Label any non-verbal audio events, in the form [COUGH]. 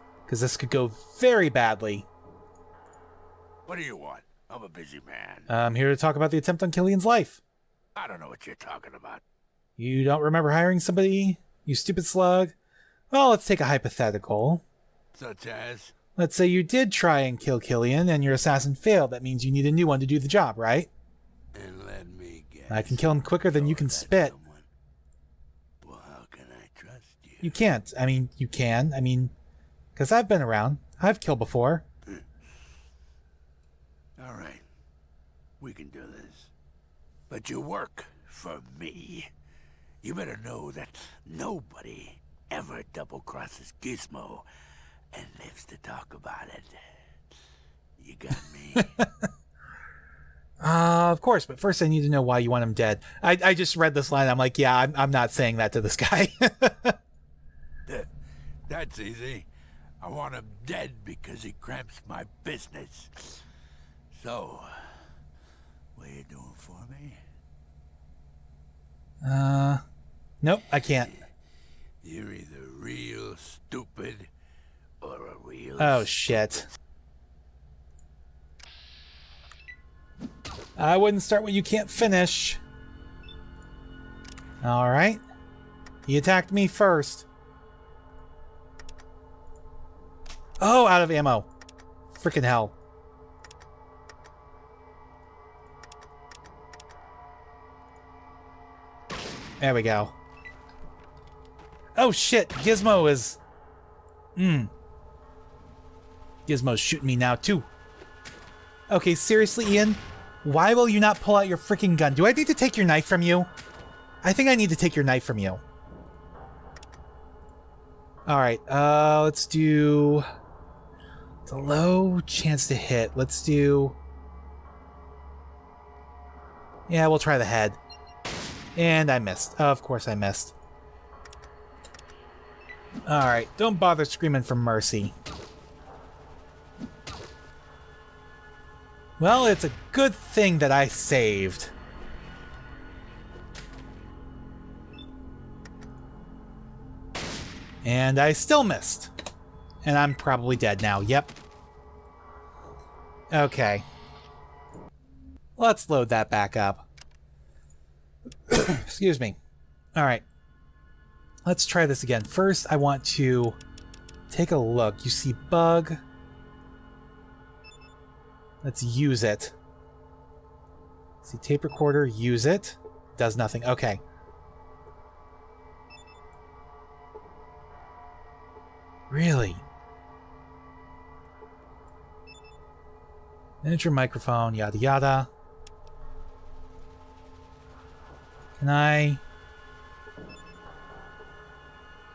Because this could go very badly. What do you want? I'm a busy man. I'm here to talk about the attempt on Killian's life. I don't know what you're talking about. You don't remember hiring somebody? You stupid slug? Well, let's take a hypothetical. Such as? Let's say you did try and kill Killian and your assassin failed. That means you need a new one to do the job, right? And let me guess. I can kill him quicker than you can spit. someone. Well, how can I trust you? Can't. I mean, you can. I mean, because I've been around. I've killed before. All right. We can do this. But you work for me. You better know that nobody ever double crosses Gizmo and lives to talk about it. You got me? [LAUGHS] Uh, of course, but first I need to know why you want him dead. I, I just read this line. I'm like, yeah, I'm, I'm not saying that to this guy. [LAUGHS] That- That's easy. I want him dead because he cramps my business. So, what are you doing for me? uh, nope, I can't. You're either real stupid or a real Oh, shit. I wouldn't start what you can't finish. Alright. He attacked me first. Oh, out of ammo. Freaking hell. There we go. Oh shit, Gizmo is... Hmm. Gizmo's shooting me now, too. Okay, seriously, Ian? Why will you not pull out your freaking gun? Do I need to take your knife from you? I think I need to take your knife from you. Alright, uh, let's do... It's a low chance to hit. Let's do... Yeah, we'll try the head. And I missed. Of course I missed. Alright, don't bother screaming for mercy. Well, it's a good thing that I saved. And I still missed. And I'm probably dead now. Yep. Okay. Let's load that back up. [COUGHS] Excuse me. All right. Let's try this again. First, I want to take a look. You see bug. Let's use it. See tape recorder, use it. Does nothing. Okay. Really? Miniature microphone, yada yada. Can I